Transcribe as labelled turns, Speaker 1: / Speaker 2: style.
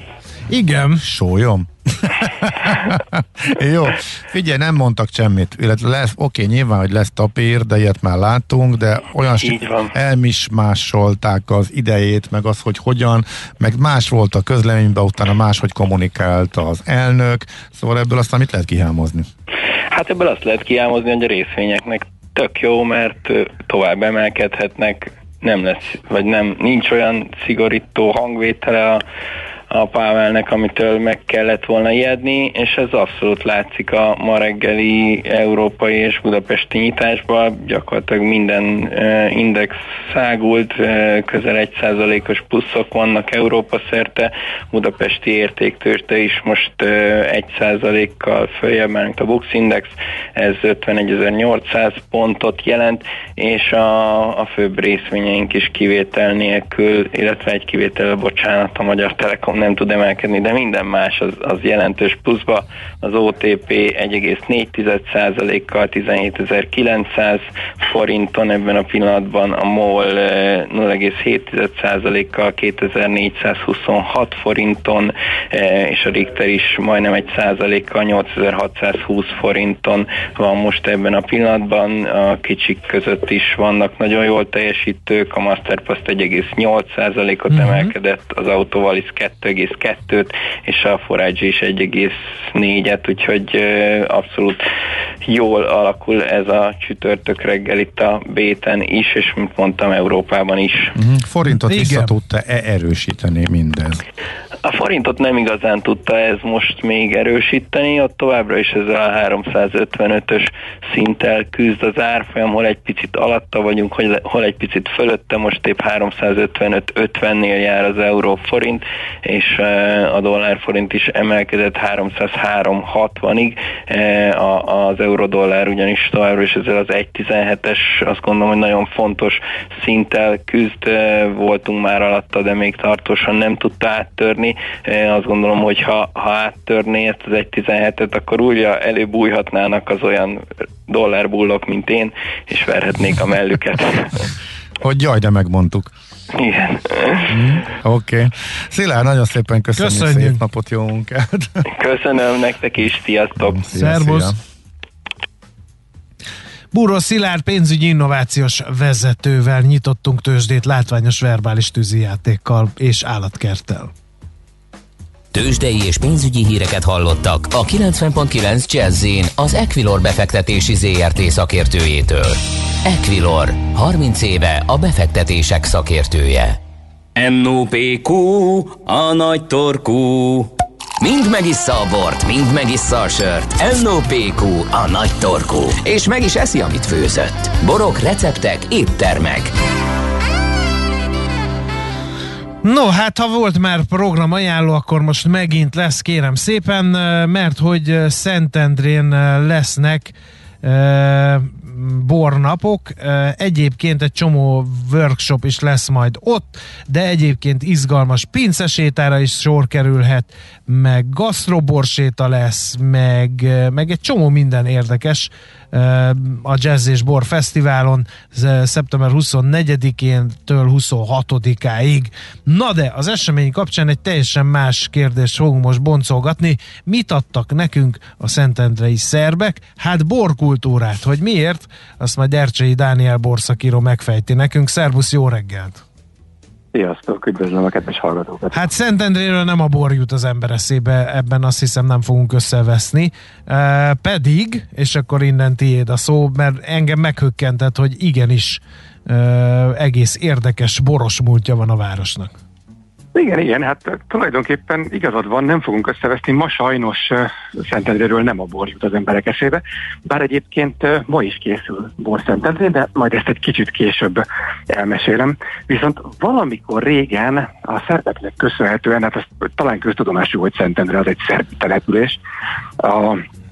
Speaker 1: Igen.
Speaker 2: Sólyom? Jó, figyelj, nem mondtak semmit. Illetve lesz, oké, nyilván, hogy lesz tapír, de ilyet már láttunk, de olyan elmismásolták az idejét, meg az, hogy hogyan, meg más volt a közleményben, utána máshogy kommunikált az elnök, szóval ebből aztán mit lehet kihámozni?
Speaker 3: Hát ebből azt lehet kihámozni, hogy a részvényeknek tök jó, mert tovább emelkedhetnek, nem lesz, vagy nem, nincs olyan szigorító hangvétele a a Pávelnek, amitől meg kellett volna ijedni, és ez abszolút látszik a ma reggeli európai és budapesti nyitásban. Gyakorlatilag minden index szágult, közel egy százalékos pluszok vannak Európa szerte, budapesti értéktőrte is most egy százalékkal följebb, mert a Bux Index, ez 51.800 pontot jelent, és a, a főbb részvényeink is kivétel nélkül, illetve egy kivétel, bocsánat, a Magyar Telekom nem tud emelkedni, de minden más az, az jelentős pluszba. Az OTP 1,4%-kal 17.900 forinton ebben a pillanatban, a MOL 0,7%-kal 2426 forinton, eh, és a Richter is majdnem egy százalékkal 8620 forinton van most ebben a pillanatban. A kicsik között is vannak nagyon jól teljesítők, a Masterpass 1,8%-ot uh-huh. emelkedett, az Autovalis 2, 1,2-t, és a Forage is 1,4-et, úgyhogy abszolút jól alakul ez a csütörtök reggel itt a Béten is, és mint mondtam, Európában is.
Speaker 2: Uh-huh. Forintot Igen. vissza tudta-e erősíteni mindez?
Speaker 3: A forintot nem igazán tudta ez most még erősíteni, ott továbbra is ezzel a 355-ös szinttel küzd az árfolyam, hol egy picit alatta vagyunk, hol egy picit fölötte, most épp 355-50-nél jár az euró forint, és a dollár forint is emelkedett 303-60-ig, az euró-dollár ugyanis továbbra is ezzel az 1.17-es, azt gondolom, hogy nagyon fontos szinttel küzd, voltunk már alatta, de még tartósan nem tudta áttörni, azt gondolom, hogy ha, ha áttörné ezt az 1.17-et, akkor újra előbújhatnának az olyan dollárbullok, mint én, és verhetnék a mellüket.
Speaker 2: hogy jaj, de megmondtuk.
Speaker 3: Igen.
Speaker 2: Mm, Oké. Okay. Szilárd, nagyon szépen köszönjük, köszönjük. szép napot, jó munkát.
Speaker 3: Köszönöm nektek is, sziasztok.
Speaker 1: Szia, Szervusz. Szia. Búró Szilárd pénzügyi innovációs vezetővel nyitottunk tőzsdét látványos verbális tűzijátékkal és állatkerttel.
Speaker 4: Tőzsdei és pénzügyi híreket hallottak a 90.9 jazz az Equilor befektetési ZRT szakértőjétől. Equilor, 30 éve a befektetések szakértője. NOPQ, a nagy torkú. Mind megissza a bort, mind megissza a sört. NOPQ, a nagy torkú. És meg is eszi, amit főzött. Borok, receptek, éttermek.
Speaker 1: No, hát ha volt már program ajánló, akkor most megint lesz, kérem szépen, mert hogy Szentendrén lesznek bornapok. Egyébként egy csomó workshop is lesz majd ott, de egyébként izgalmas pincesétára is sor kerülhet, meg gasztroborséta lesz, meg, meg egy csomó minden érdekes a Jazz és Bor Fesztiválon szeptember 24-én től 26-áig. Na de az esemény kapcsán egy teljesen más kérdést fogunk most boncolgatni. Mit adtak nekünk a Szentendrei szerbek? Hát borkultúrát, hogy miért? Azt majd Ercsei Dániel borszakíró megfejti nekünk. Szervusz, jó reggelt!
Speaker 5: Sziasztok, üdvözlöm a kedves hallgatókat.
Speaker 1: Hát Szentendréről nem a bor jut az ember eszébe, ebben azt hiszem nem fogunk összeveszni. E, pedig, és akkor innen tiéd a szó, mert engem meghökkentett, hogy igenis e, egész érdekes boros múltja van a városnak.
Speaker 5: Igen, igen, hát tulajdonképpen igazad van, nem fogunk összeveszni. Ma sajnos uh, Szentendréről nem a bor jut az emberek eszébe, bár egyébként ma is készül bor Szentendrén, de majd ezt egy kicsit később elmesélem. Viszont valamikor régen a szerbeknek köszönhetően, hát az talán köztudomású, hogy Szentendre az egy szerb település, a